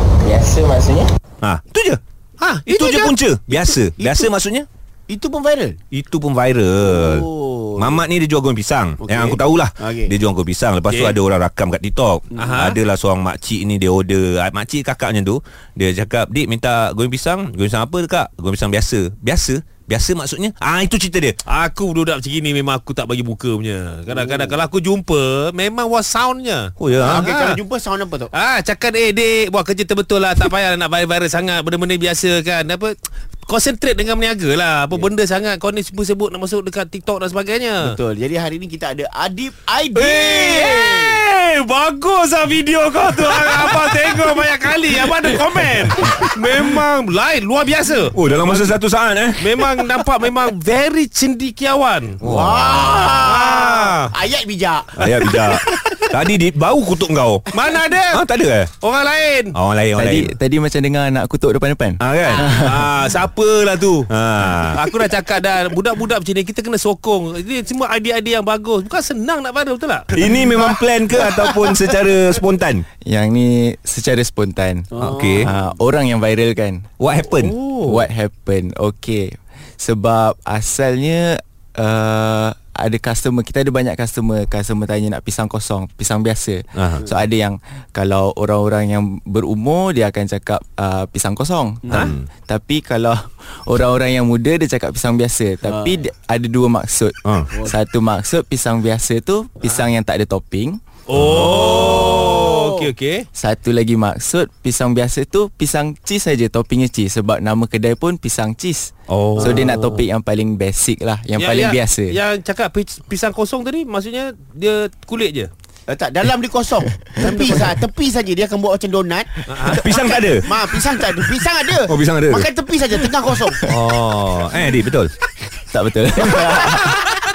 Biasa maksudnya Ha, tu je Ha, Itu, je punca Biasa, itu- biasa maksudnya Itu pun viral. itu pun viral Oh. Mamat ni dia jual goreng pisang okay. Okey. Yang aku tahulah okay. Okey. Dia jual goreng pisang Lepas okay. tu Okey. ada orang rakam kat TikTok Aha. Adalah seorang makcik ni Dia order Ah, Makcik kakaknya tu Dia cakap Dik minta goreng pisang Goreng pisang apa kak? Goreng pisang biasa Biasa? Biasa maksudnya? Ah Itu cerita dia Aku budak macam gini memang aku tak bagi muka punya. Kadang-kadang kalau aku jumpa memang was soundnya. Oh ya ha? Okay, Okey, Ah. kalau jumpa sound apa tu? Ah, cakap eh dek buat kerja terbetul lah tak payah nak viral-viral sangat benda-benda biasa kan. Apa concentrate dengan meniaga Ya. lah. Apa yeah. benda sangat kau ni sebut-sebut nak masuk dekat TikTok dan sebagainya. Betul. Jadi hari ni kita ada Adib ID. Eh, bagus lah video kau tu Ah, Abang tengok banyak kali Abang ada komen Memang lain Luar biasa Oh dalam masa satu saat eh Memang nampak Memang very cendikiawan Oh. Ah. Wah. Ah. Ayat bijak. Ayah bijak Tadi di, baru kutuk kau Ha Mana ada tak ada eh? Orang lain Ah, Orang lain orang Tadi lain tadi macam dengar nak kutuk depan-depan. Ha kan? Ah, siapalah tu Ha. Aku dah cakap dah Budak-budak macam ni Kita kena sokong Ini semua idea-idea yang bagus Bukan senang nak viral betul tak? Ini memang plan ke ataupun secara spontan? Yang ni secara spontan. Okay. Uh, orang yang viral kan. What happened? Oh. What happened? Okay. Sebab asalnya uh, ada customer kita ada banyak customer customer tanya nak pisang kosong pisang biasa Aha. so ada yang kalau orang-orang yang berumur dia akan cakap uh, pisang kosong ha? tapi kalau orang-orang yang muda dia cakap pisang biasa tapi dia- ada dua maksud Ah. satu maksud pisang biasa tu pisang yang tak ada topping Oh, okey okey. Satu lagi maksud Pisang biasa tu Pisang cheese saja Toppingnya cheese Sebab nama kedai pun Pisang cheese Oh. So dia nak topik yang paling basic lah Ya, Yang paling biasa Yang cakap pis- pisang kosong tadi maksudnya dia kulit je. Eh, tak dalam dia kosong. Tepi sah, tepi saja dia akan buat macam donat. Pisang tak ada? Ma, pisang tak ada. Pisang ada. Ah. Oh, pisang ada. Makan tepi saja tengah kosong. Oh, eh Adi betul. Tak betul